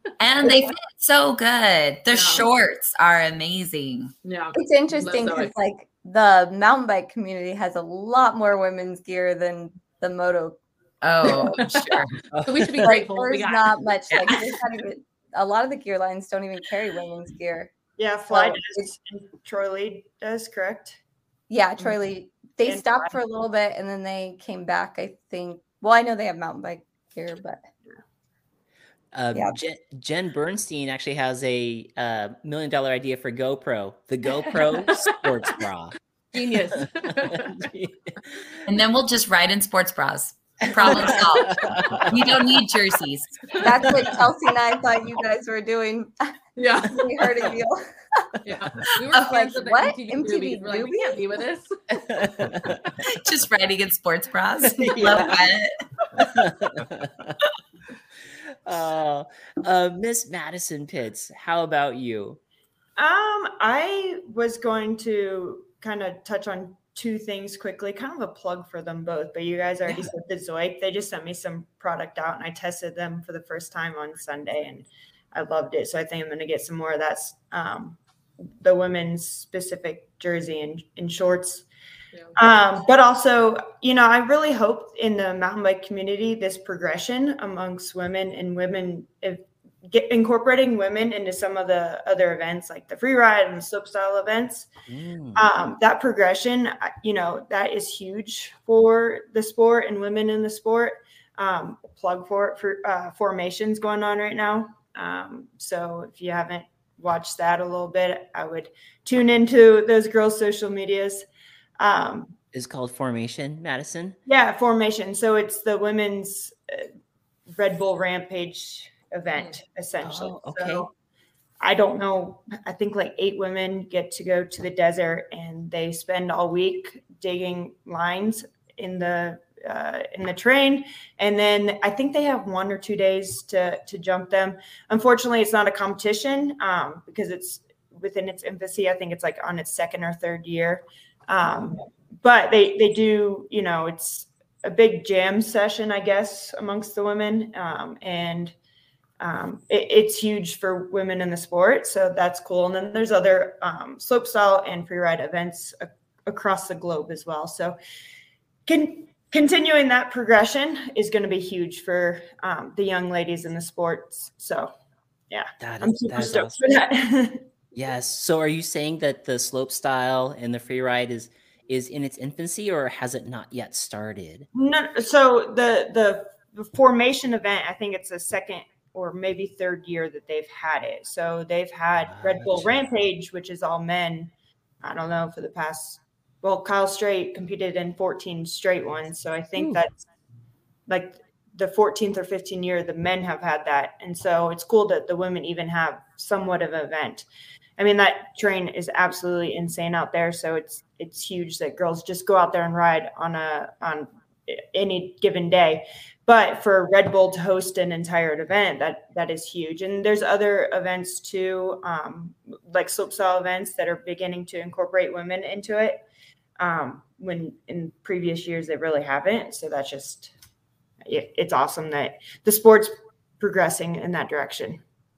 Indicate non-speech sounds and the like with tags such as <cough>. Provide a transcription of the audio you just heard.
and they fit so good. The yeah. shorts are amazing. Yeah, it's interesting because like the mountain bike community has a lot more women's gear than the moto Oh, <laughs> sure. so we should be Like, grateful. We there's got not much. Like there's not even a lot of the gear lines don't even carry women's gear. Yeah, Fly So does. Troy Lee does, correct? Yeah, Troy Lee. They And stopped Fly. for a little bit and then they came back. I think. Well, I know they have mountain bike gear, but Uh, Yeah. Jen, Jen Bernstein actually has a uh, million dollar idea for GoPro, the <laughs> GoPro sports bra. genius. <laughs> And then we'll just ride in sports bras. Problem solved. we don't need jerseys. that's what Chelsea and I thought you guys were doing. yeah. <laughs> We heard of you. Yeah. <laughs> We were Like, fans of the what? MTV, MTV movies. We're like, we can't be with this. <laughs> Just riding in sports bras. Yeah. Love it. uh, uh, Miss Madison Pitts, how about you? Um, I was going to kind of touch on two things quickly, kind of a plug for them both, but you guys already Yeah. said the Zoic. They just sent me some product out and I tested them for the first time on Sunday and I loved it. So I think I'm going to get some more of that. Um, the women's specific jersey and, and shorts. Um, but also, you know, I really hope in the mountain bike community this progression amongst women and women if get incorporating women into some of the other events like the free ride and the slope style events. Mm. Um, that progression, you know, that is huge for the sport and women in the sport. Um, plug for it for uh, formations going on right now. Um, so if you haven't watched that a little bit, I would tune into those girls' social medias. Um, Is called Formation, Madison. yeah, formation. So it's the women's uh, Red Bull Rampage event, essentially. Oh, okay. So I don't know. I think like eight women get to go to the desert and they spend all week digging lines in the uh, in the train, and then I think they have one or two days to to jump them. Unfortunately, it's not a competition um, because it's within its infancy. I think it's like on its second or third year. Um, but they they do you know it's a big jam session i guess amongst the women um, and um, it, it's huge for women in the sport so that's cool and then there's other um, slope style and free ride events a- across the globe as well so can, continuing that progression is going to be huge for um, the young ladies in the sports so yeah That i'm is, super stoked awesome. for that <laughs> Yes. So are you saying that the slope style and the free ride is is in its infancy or has it not yet started? No, so the the the formation event, I think it's the second or maybe third year that they've had it. So they've had Red Bull Rampage, which is all men. I don't know for the past. Well, Kyle Strait competed in 14 straight ones, so I think Ooh. that's like the 14th or 15th year the men have had that, and so it's cool that the women even have somewhat of an event. I mean, that train is absolutely insane out there. So it's it's huge that girls just go out there and ride on a on any given day. But for Red Bull to host an entire event, that that is huge. And there's other events too, um, like slopestyle events that are beginning to incorporate women into it. Um, when in previous years they really haven't. So that's just it, it's awesome that the sport's progressing in that direction.